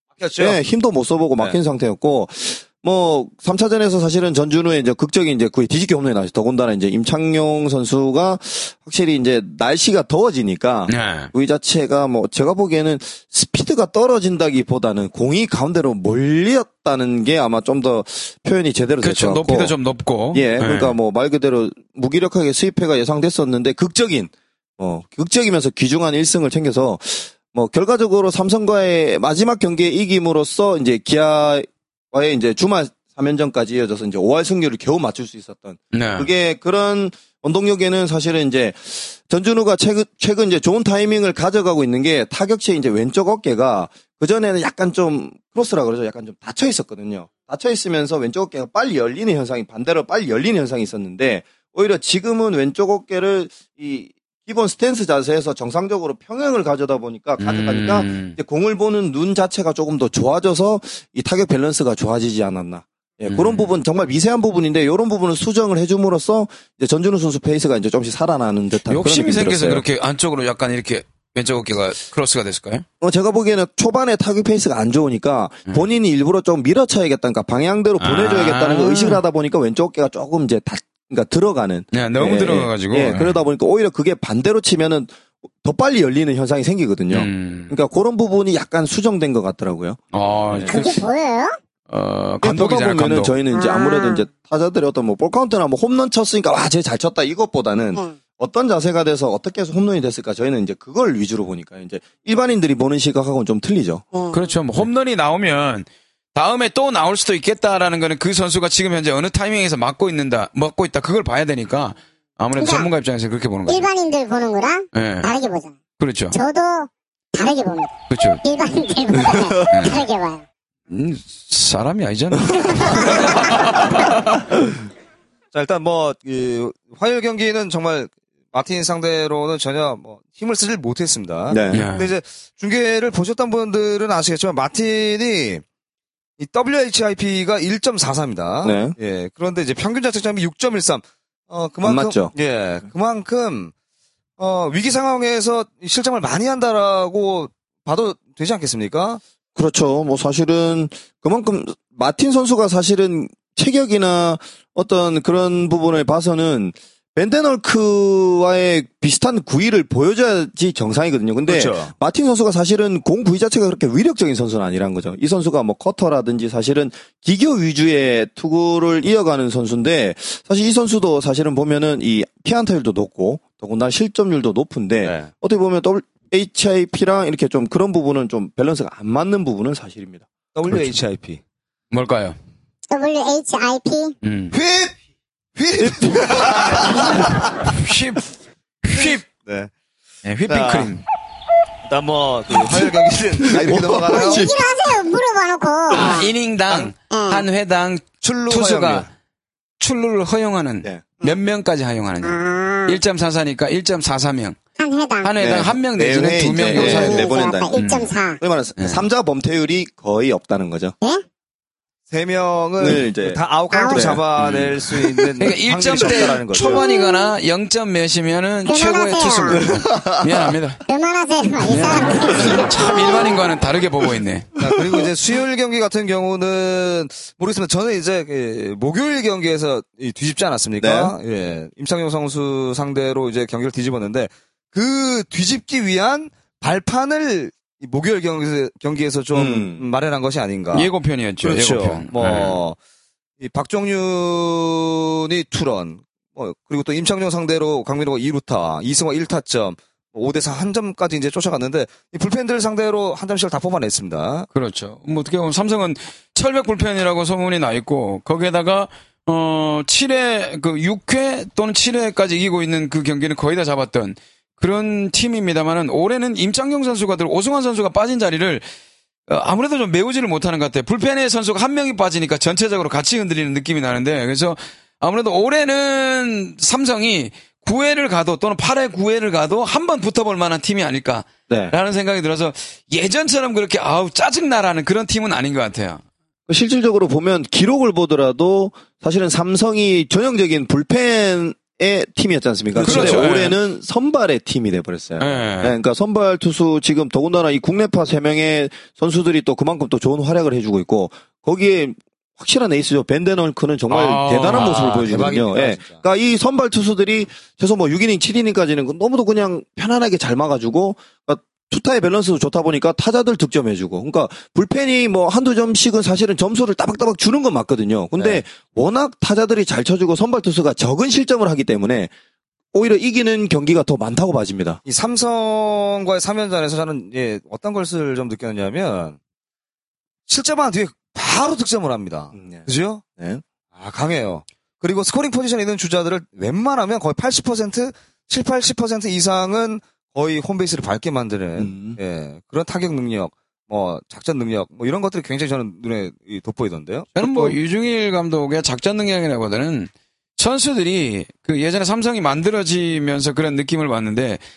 바뀌었죠? 그렇죠. 예, 힘도 못 써보고 막힌 네. 상태였고, 뭐, 3차전에서 사실은 전준우의 이제 극적인 이제 거의 뒤집기 홈런이 나왔죠. 더군다나 이제 임창용 선수가 확실히 이제 날씨가 더워지니까, 네. 의 자체가 뭐, 제가 보기에는 스피드가 떨어진다기 보다는 공이 가운데로 몰렸다는 게 아마 좀 더 표현이 제대로 될 것 그렇죠. 같고. 높이도 좀 높고. 예, 그러니까 예. 뭐 말 그대로 무기력하게 수입회가 예상됐었는데 극적인 어 극적이면서 귀중한 1승을 챙겨서 뭐 결과적으로 삼성과의 마지막 경기에 이김으로써 이제 기아와의 이제 주말 3연전까지 이어져서 이제 5할 승률을 겨우 맞출 수 있었던 네. 그게 그런 원동력에는 사실은 이제 전준우가 최근 최근 이제 좋은 타이밍을 가져가고 있는 게 타격체 이제 왼쪽 어깨가 그 전에는 약간 좀 크로스라 그러죠. 약간 좀 닫혀 있었거든요. 닫혀 있으면서 왼쪽 어깨가 빨리 열리는 현상이 반대로 빨리 열리는 현상이 있었는데 오히려 지금은 왼쪽 어깨를 이 기본 스탠스 자세에서 정상적으로 평행을 가져다 보니까 가져가니까 음. 이제 공을 보는 눈 자체가 조금 더 좋아져서 이 타격 밸런스가 좋아지지 않았나. 예, 그런 음. 부분 정말 미세한 부분인데 이런 부분을 수정을 해줌으로써 이제 전준우 선수 페이스가 이제 조금씩 살아나는 듯한 욕심이 그런 느낌이 생겨서 들었어요. 그렇게 안쪽으로 약간 이렇게 왼쪽 어깨가 크로스가 됐을까요? 어, 제가 보기에는 초반에 타격 페이스가 안 좋으니까 본인이 일부러 좀 밀어쳐야겠다는 까 방향대로 보내줘야겠다는 음. 걸 아. 의식을 하다 보니까 왼쪽 어깨가 조금 이제 다 그러니까 들어가는 네, 너무 예, 들어가가지고. 음. 예, 그러다 보니까 오히려 그게 반대로 치면은 더 빨리 열리는 현상이 생기거든요. 음. 그러니까 그런 부분이 약간 수정된 것 같더라고요. 아, 그게 보여요? 어, 예, 보다 감독이잖아요, 보면은 감독. 저희는 이제 아. 아무래도 이제 타자들이 어떤 뭐 볼카운트나 뭐 홈런 쳤으니까 와, 쟤 잘 쳤다 이것보다는 응. 어떤 자세가 돼서 어떻게 해서 홈런이 됐을까 저희는 이제 그걸 위주로 보니까 이제 일반인들이 보는 시각하고는 좀 틀리죠. 응. 그렇죠. 뭐 홈런이 나오면 다음에 또 나올 수도 있겠다라는 거는 그 선수가 지금 현재 어느 타이밍에서 맞고 있는다, 맞고 있다 그걸 봐야 되니까 아무래도 그러니까 전문가 입장에서 그렇게 보는 거죠. 일반인들 보는 거랑 예, 다르게 보잖아. 그렇죠, 저도 다르게 봅니다. 그렇죠. 일반인들보다 다르게 봐요. 음, 사람이 아니잖아. 자, 일단 뭐, 그, 화요일 경기는 정말 마틴 상대로는 전혀 뭐 힘을 쓰질 못했습니다. 네. 근데 예. 이제 중계를 보셨던 분들은 아시겠지만 마틴이 이 WHIP가 1.43이다. 네. 예. 그런데 이제 평균 자책점이 6.13. 어, 그만큼 안 맞죠? 예. 그만큼 어, 위기 상황에서 실점을 많이 한다라고 봐도 되지 않겠습니까? 그렇죠. 뭐 사실은 그만큼 마틴 선수가 사실은 체격이나 어떤 그런 부분을 봐서는 벤데널크와의 비슷한 구위를 보여줘야지 정상이거든요. 근데 그렇죠. 마틴 선수가 사실은 공 부위 자체가 그렇게 위력적인 선수는 아니란 거죠. 이 선수가 뭐 커터라든지 사실은 기교 위주의 투구를 이어가는 선수인데 사실 이 선수도 사실은 보면은 이 피안타율도 높고 더군다나 실점률도 높은데 네. 어떻게 보면 WHIP랑 이렇게 좀 그런 부분은 좀 밸런스가 안 맞는 부분은 사실입니다. 그렇죠. WHIP. 뭘까요? WHIP? 음. 휩! 휩! 휩, 휩, 네. 예, 휘핑크림. 일단 뭐, 그 화요일 경기는 아, 이렇게 넘어가나요? 얘기를 하세요. 물어봐 아, 놓고. 이닝당 한 회당 출루 투수가 허용이요. 출루를 허용하는 네. 몇 명까지 허용하느냐. 아, 1.44니까 1.44명. 한 회당. 한 회당 음. 네. 한 명 내지는 네, 두 명 이제, 정도 네, 사용. 내보낸다. 1.4. 그러면 삼자 범퇴율이 거의 없다는 거죠. 예? 세 명을 네, 이제. 다 아웃 카운트로 네. 잡아낼 수 있는 그러니까 확률이 1점대 적다라는 네. 거죠. 초반이거나 0점 몇이면은 최고의 그만하세요. 투수입니다. 미안합니다. 그만하세요. 이 음. 사람 진짜. 참 일반인과는 다르게 보고 있네. 자, 그리고 이제 수요일 경기 같은 경우는 모르겠습니다. 저는 이제 그 목요일 경기에서 이 뒤집지 않았습니까? 네. 예. 임창용 선수 상대로 이제 경기를 뒤집었는데 그 뒤집기 위한 발판을 이 목요일 경기에서, 경기에서 좀 음. 마련한 것이 아닌가. 네, 그렇죠. 예고편이었죠. 예고편. 네. 뭐, 이 박종윤이 투런, 뭐, 그리고 또 임창용 상대로 강민호가 2루타, 이승화 1타점, 뭐 5대4 한 점까지 이제 쫓아갔는데, 이 불펜들 상대로 한 점씩을 다 뽑아냈습니다. 그렇죠. 뭐 어떻게 보면 삼성은 철벽 불펜이라고 소문이 나 있고 거기에다가 어 7회 그 6회 또는 7회까지 이기고 있는 그 경기는 거의 다 잡았던 그런 팀입니다만은 올해는 임창용 선수가 들 오승환 선수가 빠진 자리를 어, 아무래도 좀 메우지를 못하는 것 같아요. 불펜의 선수가 한 명이 빠지니까 전체적으로 같이 흔들리는 느낌이 나는데 그래서 아무래도 올해는 삼성이 9회를 가도 또는 8회 9회를 가도 한 번 붙어볼 만한 팀이 아닐까 네. 라는 생각이 들어서 예전처럼 그렇게 아우 짜증나라는 그런 팀은 아닌 것 같아요. 실질적으로 보면 기록을 보더라도 사실은 삼성이 전형적인 불펜의 팀이었지 않습니까? 그렇죠. 근데 예. 올해는 선발의 팀이 돼버렸어요. 예. 네, 그러니까 선발 투수 지금 더군다나 이 국내파 세 명의 선수들이 또 그만큼 또 좋은 활약을 해주고 있고 거기에 확실한 에이스죠. 벤데널크는 정말 아, 대단한 아, 모습을 보여주거든요. 대박입니다, 예. 진짜. 그러니까 이 선발 투수들이 최소 뭐 6이닝, 7이닝까지는 너무도 그냥 편안하게 잘 막아주고 그러니까 투타의 밸런스도 좋다 보니까 타자들 득점해주고 그러니까 불펜이 뭐 한두 점씩은 사실은 점수를 따박따박 주는 건 맞거든요. 네. 근데 워낙 타자들이 잘 쳐주고 선발 투수가 적은 실점을 하기 때문에 오히려 이기는 경기가 더 많다고 봐집니다. 이 삼성과의 3연전에서 저는 예, 어떤 것을 좀 느꼈냐면 실점한 뒤에 바로 득점을 합니다. 그죠? 네. 아, 강해요. 그리고 스코링 포지션에 있는 주자들을 웬만하면 거의 80%, 7, 80% 이상은 거의 홈베이스를 밝게 만드는 음. 예, 그런 타격 능력, 뭐 작전 능력, 뭐 이런 것들이 굉장히 저는 눈에 이, 돋보이던데요. 저는 뭐 또- 유중일 감독의 작전 능력이라고는 선수들이 그 예전에 삼성이 만들어지면서 그런 느낌을 봤는데